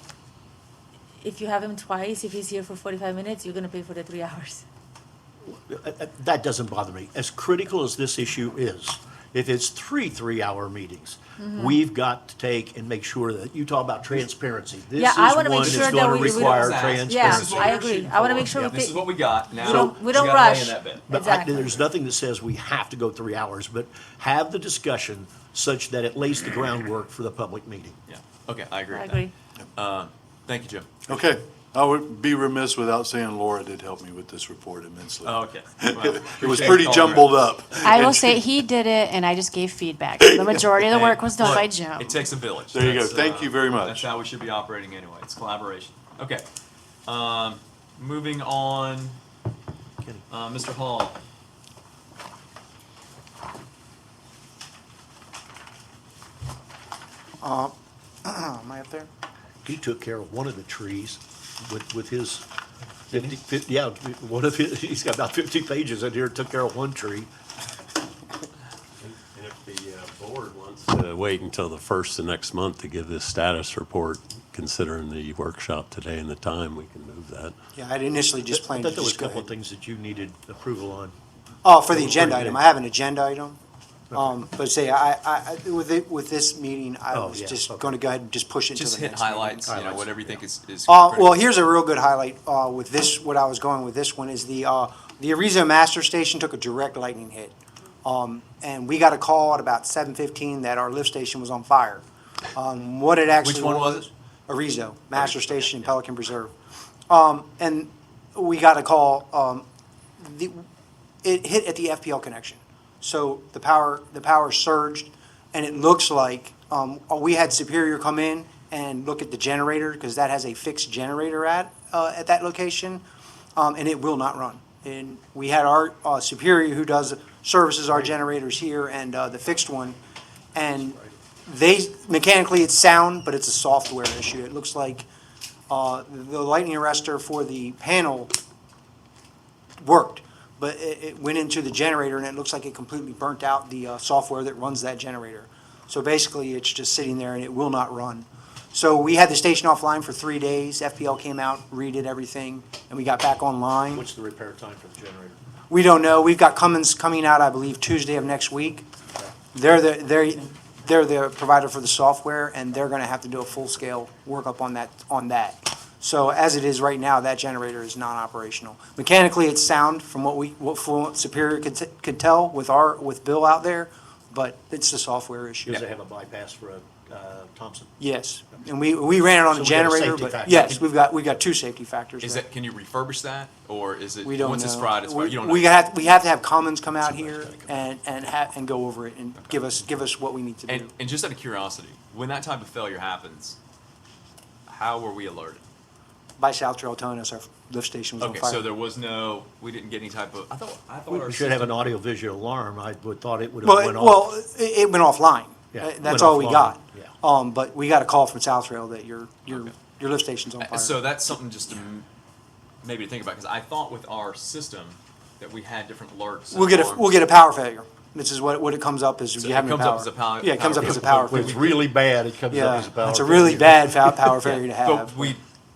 if you have him twice, if he's here for forty-five minutes, you're gonna pay for the three hours. Uh, uh, That doesn't bother me. As critical as this issue is, if it's three three-hour meetings, Mm-hmm. we've got to take and make sure that, you talk about transparency. This Yeah, is I wanna make one that's sure that gonna we- we- This require is what transparency. was Yeah, asked. This is what I we were agree. shooting I wanna for. make sure we This pick- is what we got. Now We don't- we just don't gotta lay rush. in that bed. But I, Exactly. there's nothing that says we have to go three hours, but have the discussion such that it lays the groundwork for the public meeting. Yeah. Okay, I agree. I with agree. That. Uh, thank you, Jim. Okay, I would be remiss without saying Laura did help me with this report immensely. okay. Well, It was Oh, appreciate pretty all jumbled up. I will say he did it, and I just gave feedback. The majority of the Hey, work was done look, by Jim. It takes a village. There you go. That's, uh, Thank you very much. That's how we should be operating anyway. It's collaboration. Okay. Um, moving on, Kenny? uh, Mr. Hall. Am I up there? He took care of one of the trees with, with his fifty, fifty, yeah, one of his, he's got about fifty pages in here, took care of one tree. And if the uh, board wants to wait until the first of next month to give this status report, considering the workshop today and the time, we can move that. Yeah, I initially just I planned to thought there was a just go couple of ahead. things that you needed approval on. Oh, for the that was agenda pretty item, big. I have an agenda item. Um, but say, I, I, I- with it, with this meeting, I Oh, was yeah, just okay. gonna go ahead and just push it to the Just hit next meeting. highlights, you know, Highlights, whatever you think is, is Uh, critical. well, here's a real good highlight, uh, with this, what I was going with this one is the, uh, the Arizo Master Station took a direct lightning hit. Um, and we got a call at about seven fifteen that our lift station was on fire. Um, what it actually. Which one was it? Arizo, Master Station in Pelican Preserve. Um, and we got a call, um, the, it hit at the FPL connection. So the power, the power surged, and it looks like, um, uh, we had Superior come in and look at the generator, because that has a fixed generator at, uh, at that location, um, and it will not run. And we had our, uh, Superior who does, services our generators here and, uh, the fixed one, and they, mechanically, it's sound, but it's a software issue. It looks like, uh, the lightning arrestor for the panel worked, but it, it went into the generator and it looks like it completely burnt out the, uh, software that runs that generator. So basically, it's just sitting there and it will not run. So we had the station offline for three days. FPL came out, redid everything, and we got back online. What's the repair time for the generator? We don't know. We've got Cummins coming out, I believe, Tuesday of next week. They're the, they're, they're the provider for the software, and they're gonna have to do a full-scale workup on that, on that. So as it is right now, that generator is non-operational. Mechanically, it's sound from what we, what Fluent Superior could, t- could tell with our, with Bill out there, but it's the software issue. Does it have a bypass for a, uh, Thompson? Yes, and we, we ran it on So we a got a generator, safety but factor. yes, we've got, we've got two safety factors. Is there. that, can you refurbish that, or is it, We don't know. once it's fried, it's We- fried, you don't know? We have, we have to have Commons come out here and, and ha, and go over it and give us, give us what we need to do. And, and just out of curiosity, when that type of failure happens, how were we alerted? By South Trail telling us our lift station was on Okay, so fire. there was no, we didn't get any type of, I thought, I thought our We should have an system- audio visual alarm. I would thought it would have Well, went it- off. well, it, it went offline. Yeah, Uh, it went That's all we offline, got. yeah. Um, but we got a call from South Trail that your, your, Okay. your lift station's on Uh, So fire. that's something just to m- maybe to think about, because I thought with our system that we had different alerts. We'll get a, on- we'll get a power failure. This is what, what it comes up as, So you it have no comes up power. as a power- Yeah, it comes power up as a failure. power When it's failure. really bad, it comes up Yeah, as a power. it's a really failure. bad foul power failure to have. But we,